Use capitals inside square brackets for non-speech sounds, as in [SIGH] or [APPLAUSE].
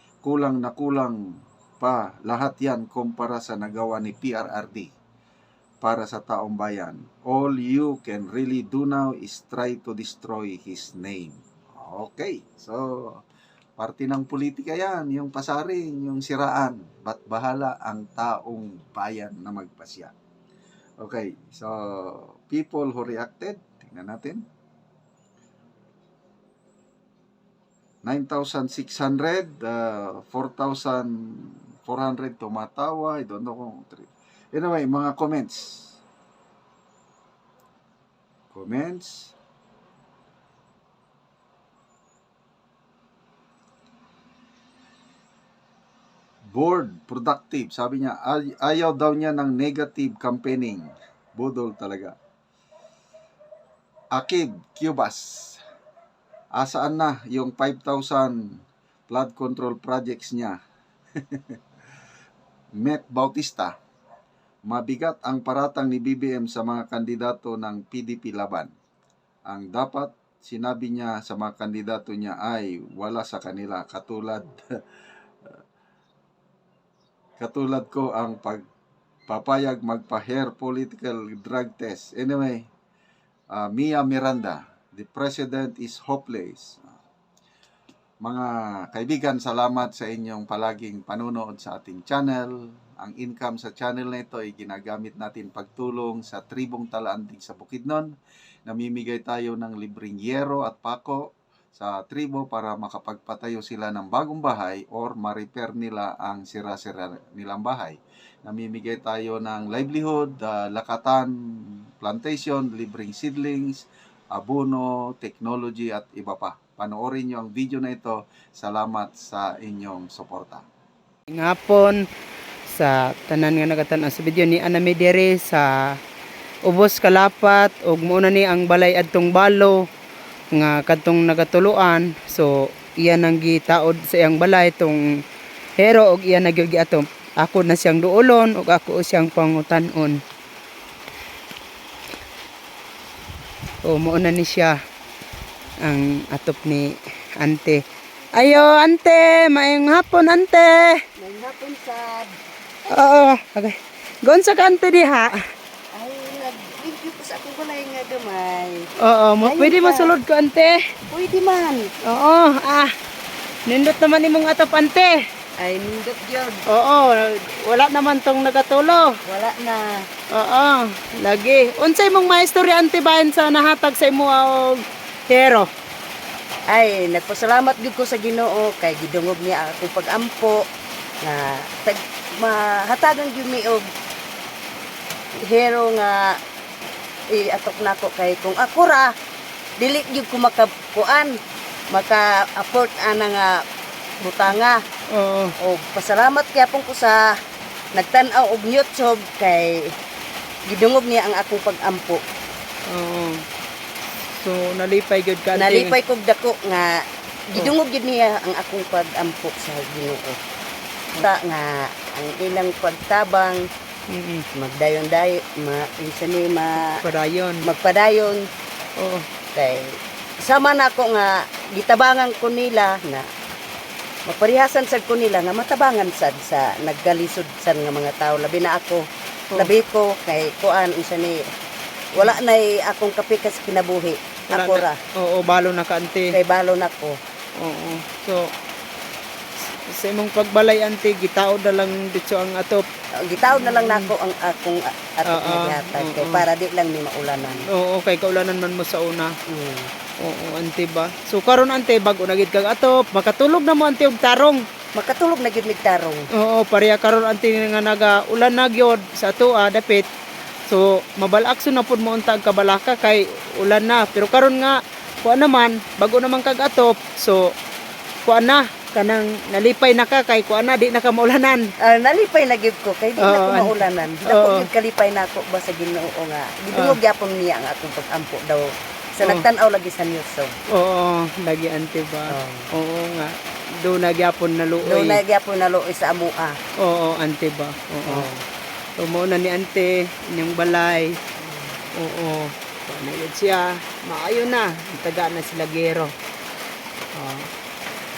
kulang na kulang pa lahat yan kumpara sa nagawa ni PRRD para sa taong bayan. All you can really do now is try to destroy his name. Okay, so parte ng politika yan, yung pasaring, yung siraan. Ba't bahala ang taong bayan na magpasya? Okay, so people who reacted, tingnan natin. 9,600, uh, 4,400 tumatawa. I don't know kung... Anyway, mga comments. Comments. Bored, productive. Sabi niya, ay- ayaw daw niya ng negative campaigning. Budol talaga. Akid, Cubas. Asaan na yung 5,000 flood control projects niya? [LAUGHS] Met Bautista. Mabigat ang paratang ni BBM sa mga kandidato ng PDP laban. Ang dapat sinabi niya sa mga kandidato niya ay wala sa kanila katulad [LAUGHS] katulad ko ang pagpapayag magpa-hair political drug test. Anyway, uh, Mia Miranda, the president is hopeless. Mga kaibigan, salamat sa inyong palaging panunood sa ating channel. Ang income sa channel na ito ay ginagamit natin pagtulong sa tribong Talaandig sa Bukidnon. Namimigay tayo ng libreng yero at pako sa tribo para makapagpatayo sila ng bagong bahay or ma-repair nila ang sira-sira nilang bahay. Namimigay tayo ng livelihood, ah, lakatan, plantation, libreng seedlings, abono, technology at iba pa. Panoorin nyo ang video na ito. Salamat sa inyong suporta. Ngapon sa tanan nga nagatan sa video ni Ana Medere sa Ubos Kalapat ug mao na ni ang balay adtong balo nga kadtong nagatuluan so iya nang gitaod sa iyang balay tong hero og iya nagyud ato ako na siyang duolon ug ako siyang pangutanon o mao na ni siya ang atop ni ante ayo ante maayong hapon ante May hapon sad. Oo, okay. Gon sa kante diha. Ay, nag-review ko sa akong balay nga gamay. Oo, mo Ayun pwede ka. masulod ko ante. Pwede man. Oo, ah. Nindot naman imong atop ante. Ay, nindot yun. Oo, wala naman tong nagatulo. Wala na. Oo, lagi. Unsay mong maistorya ante bahin sa nahatag sa imo og hero? Ay, nagpasalamat gyud ko sa Ginoo kay gidungog niya ako pag-ampo. nga tag mahatagan gyud mi og hero nga i-atok nako kay kung ako ra dili gyud ko makakuan maka-afford ana nga butanga Oo. o pasalamat kaya pong ko sa nagtan-aw og YouTube kay gidungog niya ang akong pag-ampo Oo. So nalipay gyud ka. nalipay kog dako nga gidungog gyud niya ang akong pag-ampo sa Ginoo ta nga ang ilang pagtabang Mm. magdayon-dayon ma insa ni ma Padayon. magpadayon Oo. kay sama na ako nga gitabangan ko nila na maparihasan sad ko nila nga matabangan sad sa naggalisod sad nga mga tao labi na ako Oo. labi ko kay kuan unsa ni wala na akong kapikas kinabuhi Wala ako na- ra Oo, balo na ka ante. kay balon ako Oo. So sa imong pagbalay ante gitaod na lang dito ang atop. gitawd na lang nako ang akong ato Oo, nga gihatag kay oo. para di lang ni maulanan Oo, kay kaulanan man mo sa una. mm. Oo, ante ba? So karon ante bago na gid kag atop, makatulog na mo ante og tarong. makatulog na gyud mig tarong Oo, pareha karon ante nga naga ulan na gyud sa atoa dapit. So mabalakso na pud mo unta ang kabalaka kay ulan na. Pero karon nga kuan naman bago naman kag atop. So kuan na kanang nalipay na ka kay kuan na di na ka maulanan. Ah, nalipay na gyud ko kay di na ko an- maulanan. Dako gyud kalipay na ako ba sa Ginoo nga. Gidungog gyapon niya ang akong pag-ampo daw. Sa Oo. nagtan-aw lagi sa news so. Oo, lagi ante ba? Oo nga. Do na gyapon na Do luoy. na gyapon na luoy sa amua. Oo, ante ba? Oo. So mo na ni ante inyong balay. Oo. Yun siya? Maayo na. Taga na sila gero. Oo.